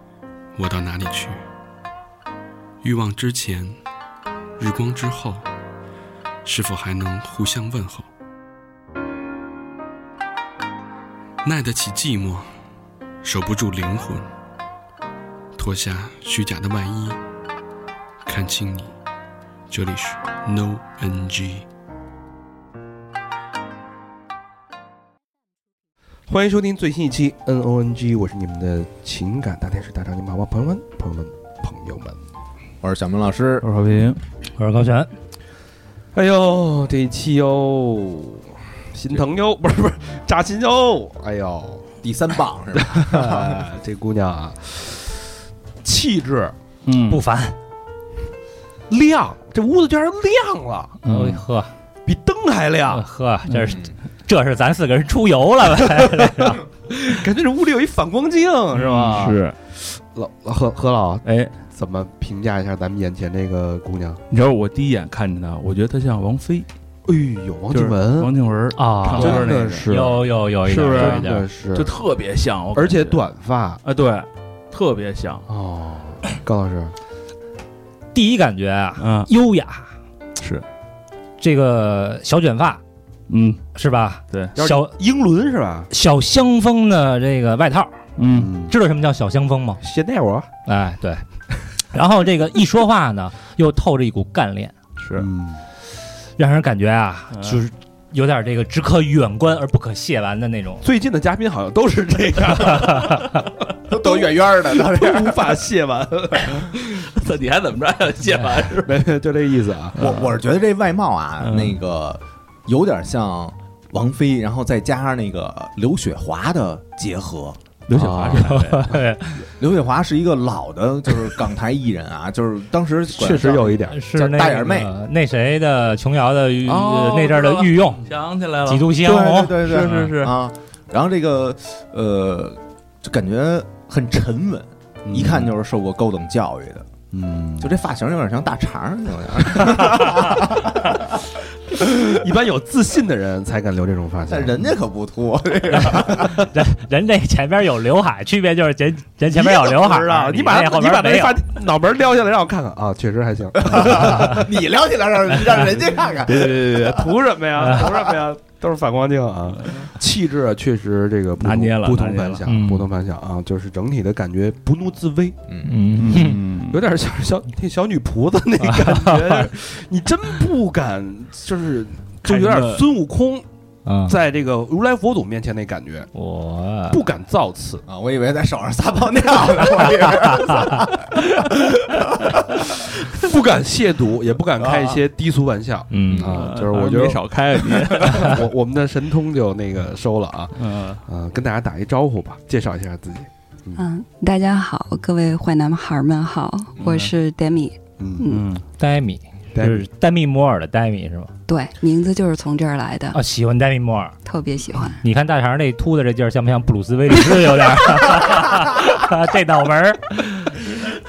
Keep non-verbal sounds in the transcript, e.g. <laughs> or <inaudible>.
我到哪里去。欲望之前，日光之后，是否还能互相问候？耐得起寂寞，守不住灵魂。脱下虚假的外衣，看清你。这里是 No NG。欢迎收听最新一期 N O N G，我是你们的情感大天使大长今妈妈，朋友们，朋友们，朋友们。我是小明老师。我是和平，我是高璇，哎呦，这一期哟，心疼哟，不是不是，扎心哟。哎呦，第三棒 <laughs> 是吧？哎这姑娘啊，气质嗯不，烦。亮，这屋子居然亮了，嗯哎呵比灯还亮，呵，这是嗯这是咱四个人出游了呗？ <laughs> 感觉这屋里有一反光镜，嗯是吧？是，老老何何老哎，怎么评价一下咱们眼前这个姑娘？你知道我第一眼看见她，我觉得她像王菲，哎呦，王就是静雯，王静文，啊唱，歌真那的个是，有有有一是点不有是一真点的是，就特别像，我感而且觉短发啊，对，特别像，哦，高老师，第一感觉啊，嗯优雅是，这个小卷发嗯是吧？对，小英伦是吧？小香风的这个外套，嗯嗯，知道什么叫小香风吗？现在我哎，对。然后这个一说话呢，又透着一股干练，是，嗯，让人感觉啊，嗯就是有点这个只可远观而不可亵玩的那种。最近的嘉宾好像都是这样，都都远远的，都是都无啊法卸完， <laughs> 你还怎么着？谢完是 <laughs> 没就这意思啊。 <laughs> 我我是觉得这外貌啊，嗯那个有点像王菲，然后再加上那个刘雪华的结合。刘雪啊华是哪位？刘雪华是一个老的，就是港台艺人啊， <laughs> 就是当时管确实有一点儿，是叫那大个眼妹那谁的琼瑶的御、哦那阵儿的御用想起来《了几，度夕对阳红》对对对是是是，啊。然后这个呃，就感觉很沉稳，一看就是受过高等教育的。嗯，就这发型有点像大肠儿，有点儿。一般有自信的人才敢留这种发型。但人家可不秃， <laughs> 人这前边有刘海，区别就是人人前 <laughs> 面有刘海不知道，儿，啊你把他那后你把边那没有发。脑门撩下来让我看看啊，确实还行。你聊起来让让人家看看。别别别， <laughs> 图什么呀？图什么呀？都是反光镜啊，气质啊，确实这个不同拿捏了不同拿捏凡了响，嗯不同凡响啊，就是整体的感觉不怒自威，嗯，嗯，嗯有点像小那小女仆子那感觉，你真不敢，就是就有点孙悟空啊，在这个如来佛祖面前那感觉，我不敢造次。啊，我以为在手上撒泡尿呢，我以为。不敢亵渎，也不敢开一些低俗玩笑嗯啊！就是我觉得没少开啊你，我我们的神通就那个收了啊，嗯啊，跟大家打一招呼吧，介绍一下自己。嗯，大家好，各位坏男孩儿们好，我是 Demi。嗯，嗯，嗯，黛米，就对是黛米摩尔的黛米是吗？对，名字就是从这儿来的，啊，喜欢黛米摩尔。特别喜欢。你看大肠那秃的这劲儿，像不像布鲁斯威利斯？有点 <laughs> 儿这脑门儿。